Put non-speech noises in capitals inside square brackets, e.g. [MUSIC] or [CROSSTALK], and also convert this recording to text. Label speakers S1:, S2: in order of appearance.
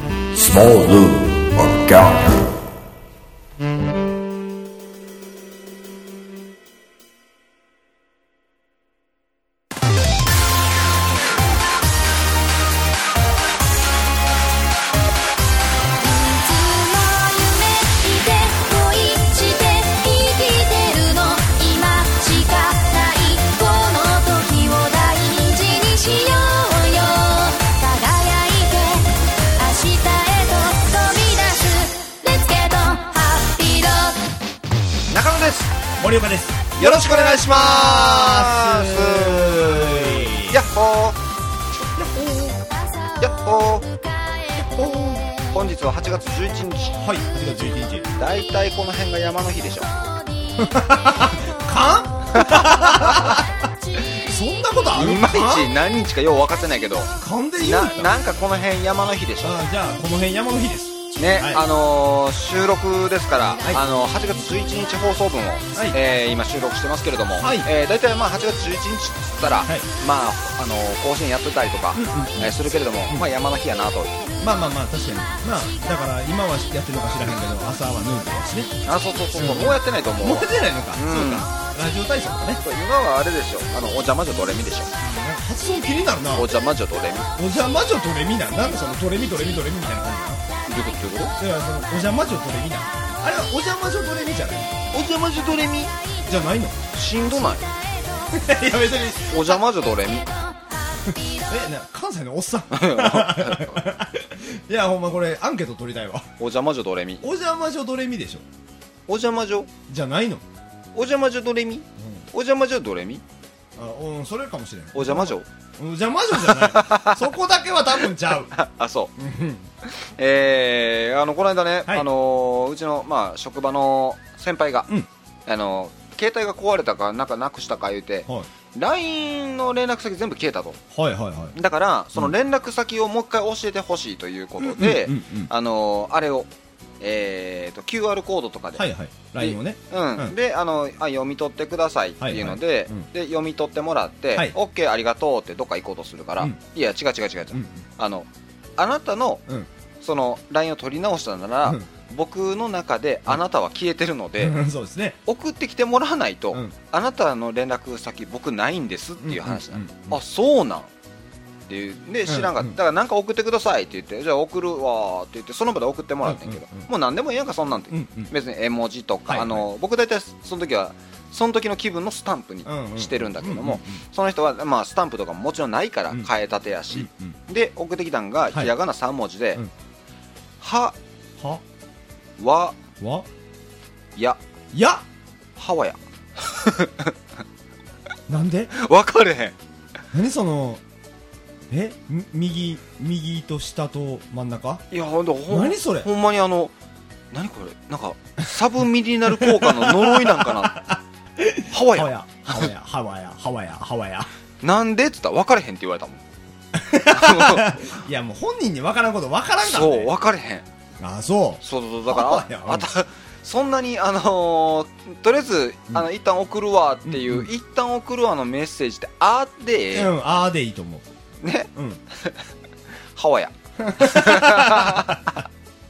S1: Small Lou or Gallagher.
S2: いつも夢見て恋して生きてるの今しかないこの時を大事にしようよ輝いて明日へと飛び出す Let's get on happy road
S3: 中野です
S4: 森岡です
S3: よろしくお願いしますやっほーやっほー本日は8月11日
S4: はい8月11日
S3: 大体この辺が山の日でしょ
S4: [LAUGHS] かんそんなことある
S3: いま
S4: か
S3: いち何日かよう分かってないけど
S4: 勘で言うんだ
S3: ななんかこの辺山の日でしょ
S4: あーじゃあこの辺山の日です
S3: ね、
S4: はい
S3: あのー収録ですから、
S4: い
S3: あのー8月11日放送分を、
S4: い
S3: えー今収録してますけれども、
S4: はい
S3: えー大体まあ8月11日っつったら、
S4: はい
S3: まああのー更新やってたりとか、
S4: んうん
S3: えーするけれども、まあ山の日やなと
S4: まあまあまあ確かにまあだから今はやってるのか知らへんけど朝はヌードだしね
S3: あそうそうそう、
S4: うん
S3: もうやってないと思う
S4: 持ってないのか、
S3: うん
S4: そうかラジオ体操とかね
S3: 今はあれでしょあのお邪魔女ドレミでしょ
S4: 発音気になるな
S3: お邪魔女ドレミ
S4: お邪魔女ドレミなんなんでそのドレミドレミドレミみたいな感
S3: どういうことどういうこと
S4: じなのいやそのお邪魔女ドレミなんあれはお邪魔女ドレミじゃない
S3: お邪魔女ドレミ
S4: じゃないのい
S3: しんどない
S4: や別に
S3: お邪魔女ドレミ
S4: [LAUGHS] えな関西のおっさん [LAUGHS] いやほんまこれアンケート取りたいわ
S3: お邪魔女ドレミ
S4: お邪魔女ドレミでしょ
S3: お邪魔女
S4: じゃないの
S3: お邪魔女ドレミお邪魔女ドレミ
S4: あうんそれかもしれん
S3: お邪魔女
S4: お邪魔女じゃ
S3: [LAUGHS]
S4: ないそこだけは多分ちゃう
S3: あそうえーあのこの間ね、
S4: はい
S3: あのーうちの、まあ、職場の先輩が、
S4: うん
S3: あのー携帯が壊れたかなんかなくしたか言うて、
S4: はい
S3: LINE の連絡先全部消えたと
S4: はいはいはい
S3: だからその連絡先をもう一回教えてほしいということで、
S4: うんうんうんうん
S3: あのーあれを、えー、と QR コードとかで、
S4: はいはいラインをね
S3: うん
S4: うん
S3: であのあ読み取ってくださいっていうので,、
S4: いうん
S3: で読み取ってもらって、
S4: はい
S3: OK ありがとうってどっか行こうとするから、
S4: うん
S3: いや違う違う違う違う、
S4: うん
S3: あのあなたの
S4: うん
S3: その LINE を取り直したなら、
S4: うん
S3: 僕の中であなたは消えてるので、
S4: [LAUGHS] うんそうですね
S3: 送ってきてもらわないと、
S4: うん
S3: あなたの連絡先僕ないんですっていう話なの、
S4: うんうんうん
S3: あそうなんっていうで知らんかった、
S4: うんう
S3: だ
S4: ん
S3: からなんか送ってくださいって言ってじゃあ送るわーって言ってその場で送ってもらってんけど、
S4: うんうんうん
S3: もう何でもいいやんかそんなんて、
S4: うんうん
S3: 別に絵文字とか、
S4: はい
S3: あの僕大体その時はその時の気分のスタンプに
S4: うんうん
S3: してるんだけども、
S4: うんうんうん
S3: その人は、まあ、スタンプとかももちろんないから
S4: うん
S3: 変えたてやし、
S4: うん
S3: で送ってきたんが
S4: はい
S3: ひらがな3文字で、
S4: うん
S3: は
S4: は
S3: わ
S4: わ
S3: や
S4: や
S3: はわや
S4: なんで
S3: 分かれへん
S4: 何そのえみ右右と下と真ん中
S3: いやほんとほん
S4: 何それ
S3: ほんまにあの何これなんかサブミリナル効果の呪いなん
S4: [LAUGHS]
S3: かなハワイや
S4: ハワヤハワヤハワヤハワヤ
S3: なんでっつったら分かれへんって言われたもん
S4: いやもう本人に分からんこと分からんから
S3: [LAUGHS] そう
S4: ね
S3: 分かれへん
S4: あそ
S3: そうそうそうだから
S4: ハワ
S3: あ
S4: イや
S3: たそんなにあのーとりあえず
S4: うん
S3: あの一旦送るわっていう、
S4: うんうん
S3: 一旦送るわのメッセージってあっ
S4: う
S3: て、
S4: うんあーでいいと思う
S3: ね
S4: うん
S3: ハ
S4: [LAUGHS]
S3: ワイや